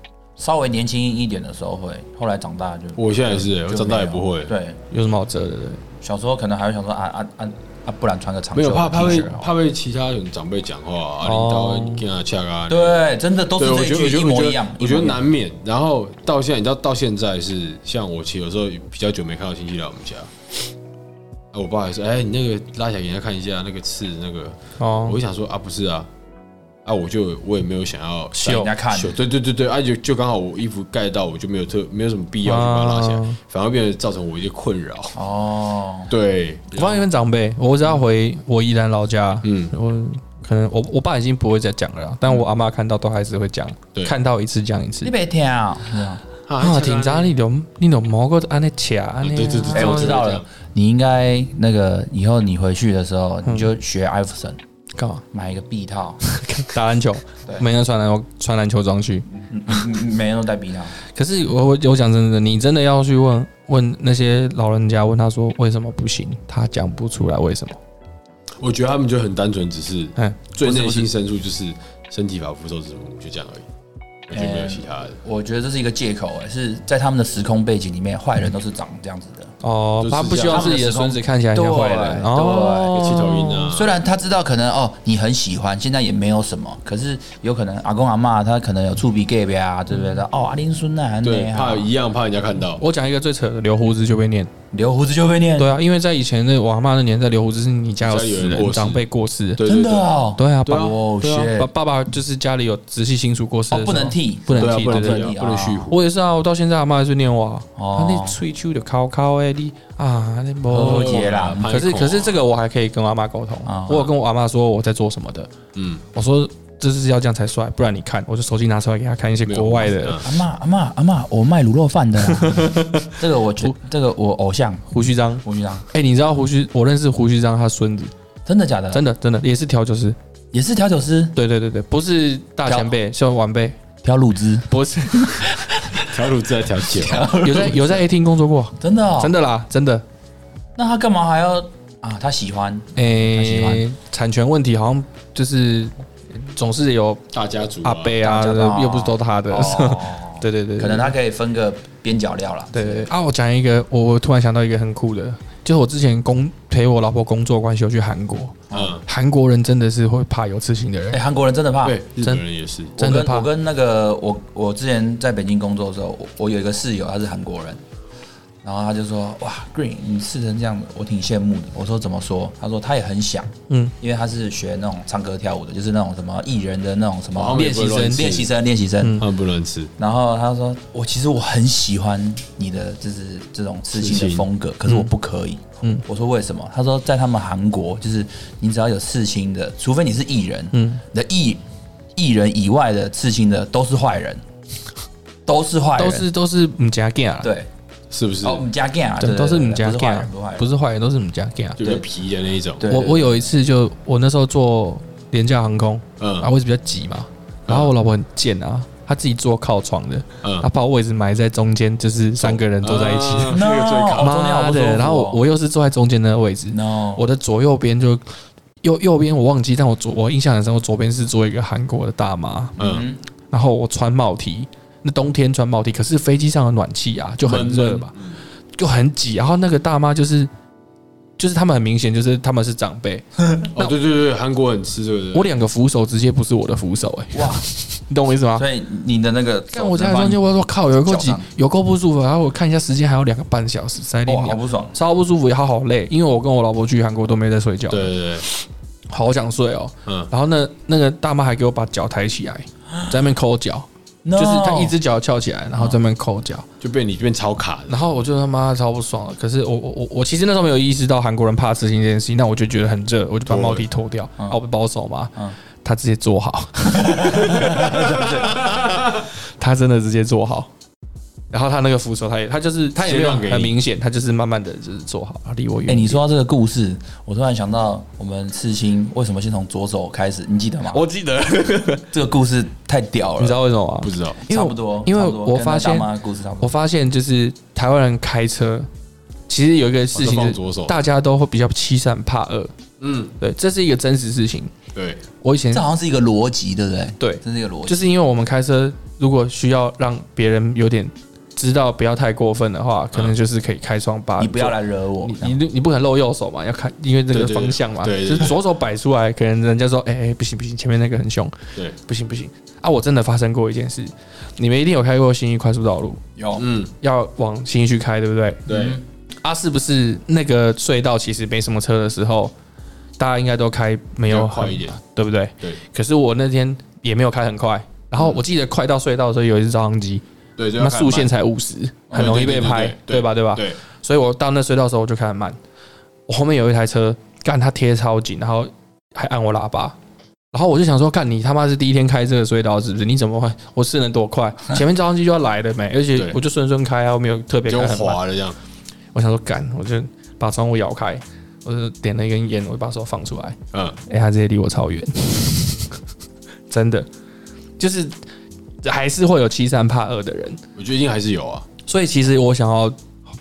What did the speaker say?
稍微年轻一点的时候会，后来长大就我现在也是欸就我长大也不会没有对，有什么好遮的？对小时候可能还会想说啊啊啊啊，不然穿个长袖没有怕怕 T 被恤好怕被其他人长辈讲话啊，领导哦你跟他掐啊，对，真的都是对，我觉这得一我觉句得一我模觉一样得，我觉得一模一样难免。然后到现在，你知道到现在是像我，其实有时候比较久没看到亲戚来我们家，啊，我爸还说，哎，你那个拉起来给人家看一下那个刺那个，我哦就想说啊，不是啊，啊，我就我也没有想要给人家看，秀，对对对对，啊就就刚好我衣服盖到，我就没有特没有什么必要去把它拉起来啊，反而变得造成我一些困扰。 哦，对，我发现跟长辈，我只要回我宜兰老家，嗯，我可能我我爸已经不会再讲了啦，但我阿妈看到都还是会讲对，看到一次讲一次你。别听啊！啊，挺渣，你有你有毛个安尼卡安尼啊，对对对哎，对我知道了，你应该那个以后你回去的时候，嗯你就学艾弗森干嘛？买一个臂套，打篮球对，每天穿篮球穿篮球装去。嗯嗯嗯每人都带 臂套。可是我我我讲真的，你真的要去问问那些老人家，问他说为什么不行，他讲不出来为什么。我觉得他们就很单纯，只是嗯，最不是内不是心深处就是身体发肤受之母，就这样而已，我觉得没有其他的。哎我觉得这是一个借口，哎，是在他们的时空背景里面，坏人都是长这样子的。哦就，是他不希望自己的孙子看起来像坏人对哦，气头晕啊，虽然他知道可能哦你很喜欢，现在也没有什么，可是有可能阿公阿嬷他可能有触鼻 gay 啊，对不对？哦，阿林孙啊，嗯对，啊怕，一样怕人家看到，我讲一个最扯的，留胡子就被念。留胡子就被念，对啊，因为在以前那我阿妈那年代，留胡子是你家有死家里有人过人世长辈过世，对真对的对，哦，对啊，爸哦对啊，爸 shit，爸爸就是家里有直系亲属过世的哦时候，不能剃，不能对啊，剃，不能对对这样，对对不能蓄胡，我也是啊，我到现在阿妈还是念我啊，哦啊你吹秋的考考哎你啊，你哦不理解啦怕你可是恐可是这啊个我还可以跟我阿妈沟通啊，我有跟我阿妈说我在做什么的，嗯，我说这是要这样才帅，不然你看，我就手机拿出来给她看一些没有国外的嗯阿妈阿妈阿妈，我卖卤肉饭的啊， 这个我觉这个我偶像胡须章。胡局长，哎、你知道胡须？我认识胡须章他孙子，真的假的？真的真的也是调酒师。也是调酒师，对对对对，不是大前辈，是晚 辈，调卤汁，不是调卤汁来调酒， 有在有在 A 厅工作过，真的哦真，的啦，真的。那他干嘛还要啊？他喜欢哎、喜欢产权问题好像就是总是有大家族阿贝啊，大家都又不是都他的。，哦对对对，对 可能他可以分个边角料啦。对对对啊，我讲一个，我我突然想到一个很酷的，就是我之前工陪我老婆工作的关系，我去韩国，嗯，韩国人真的是会怕有刺青的人哎，，韩国人真的怕。对，日真本人也是，我真的跟怕我跟那个我我之前在北京工作的时候，我我有一个室友，他是韩国人，然后他就说：“哇，Green，你吃成这样子，我挺羡慕的。”我说：“怎么说？”他说：“他也很想，嗯，因为他是学那种唱歌跳舞的，就是那种什么艺人的那种什哦么他们也练不习会乱生、吃练习生、练习生。嗯他们不能吃，然后他说：“我其实我很喜欢你的，就是这种刺青刺的青风格，可是我不可以。”嗯我说：“为什么？”他说：“在他们韩国，就是你只要有刺青的，除非你是艺人，嗯，你的艺艺人以外的刺青的都是坏人，都是坏都人，是都是唔加 gay 啊，对是不是哦，？我们家 gay 啊，对，对都是对你家不是 gay 坏啊人，不是坏，人，不是坏人，都是你家 gay 啊。就比较皮的那一种，对我我有一次就我那时候坐廉价航空啊，嗯位置比较挤嘛，然后我老婆很贱啊，她自己坐靠床的，啊嗯她，把我位置埋在中间，就是三个人坐在一起，啊这 No，个最哦高，中间好妈不舒服的！哦然后我我又是坐在中间的位置， no，我的左右边就右右边我忘记，但我左我印象很深，我左边是坐一个韩国的大妈，嗯，然后我穿帽 T，那冬天穿帽 T，可是飞机上的暖气啊就很热嘛，就很挤，然后那个大妈就是就是他们很明显就是他们是长辈，哦，对对对，韩国很吃这个的我。两个扶手直接不是我的扶手，哎，哇！ 你懂我意思吗？所以你的那个看我家里中间，我说靠，有够挤脚上，有够不舒服。然后我看一下时间，还有两个半小时，塞哇，点好鸟，不爽。超不舒服，也好好累。因为我跟我老婆去韩国都没在睡觉，对，对对，好想睡哦。嗯，然后那那个大妈还给我把脚抬起来，在那边抠脚，就就是她一只脚翘起来，然后在那边抠脚。就被你变超卡了。然后我就他妈超不爽了。可是我我我我其实那时候没有意识到韩国人怕刺青这件事情，但我就觉得很热，我就把对帽 T 脱掉，嗯啊，我不保守嘛嗯，他直接做好，他真的直接做好。然后他那个扶手，他也他就是他也没有先让给你很明显，他就是慢慢的就是做好，然后离我远。哎、你，说到这个故事，我突然想到我们刺青为什么先从左手开始？你记得吗？我记得，这个故事太屌了，你知道为什么吗不？知道，因为差我不多，因为差不多我跟那发现大妈的故事差不我多。发现就是台湾人开车，其实有一个哦事就情放就左是手大家都会比较欺善怕恶，嗯，对，这是一个真实事情。对，我以前这好像是一个逻辑，对不对？对这是一个逻辑。就是因为我们开车，如果需要让别人有点知道不要太过分的话，可能嗯就是可以开双八。你不要来惹我，你，你你你不可能露右手嘛，要看因为这个对对对方向嘛，对对就是左手摆出来，可能人家说，哎、哎不行不行，前面那个很凶，对，不行不行啊！我真的发生过一件事，你们一定有开过新一快速道路，有嗯，要往新一区开，对不对？对，啊，是不是那个隧道其实没什么车的时候，大家应该都开没有比较快很一点，对不对？对可是我那天也没有开很快，然后我记得快到隧道的时候有一只照相机，对，就要那看速限慢才五十，很容易被拍，哦对吧？对吧？对，所以我到那隧道的时候我就开很慢，我后面有一台车，干他贴超紧，然后还按我喇叭。然后我就想说，干你他妈是第一天开这个隧道是不是？你怎么会？我是能多 快？前面照相机就要来了没？而且对我就顺顺开啊，我没有特别就开很慢。滑了这样，我想说干，我就把窗户摇开，我就点了一根烟，我就把手放出来，嗯，哎、他直接离我超远，真的，就是还是会有欺善怕恶的人，我觉得一定还是有啊，所以其实我想要，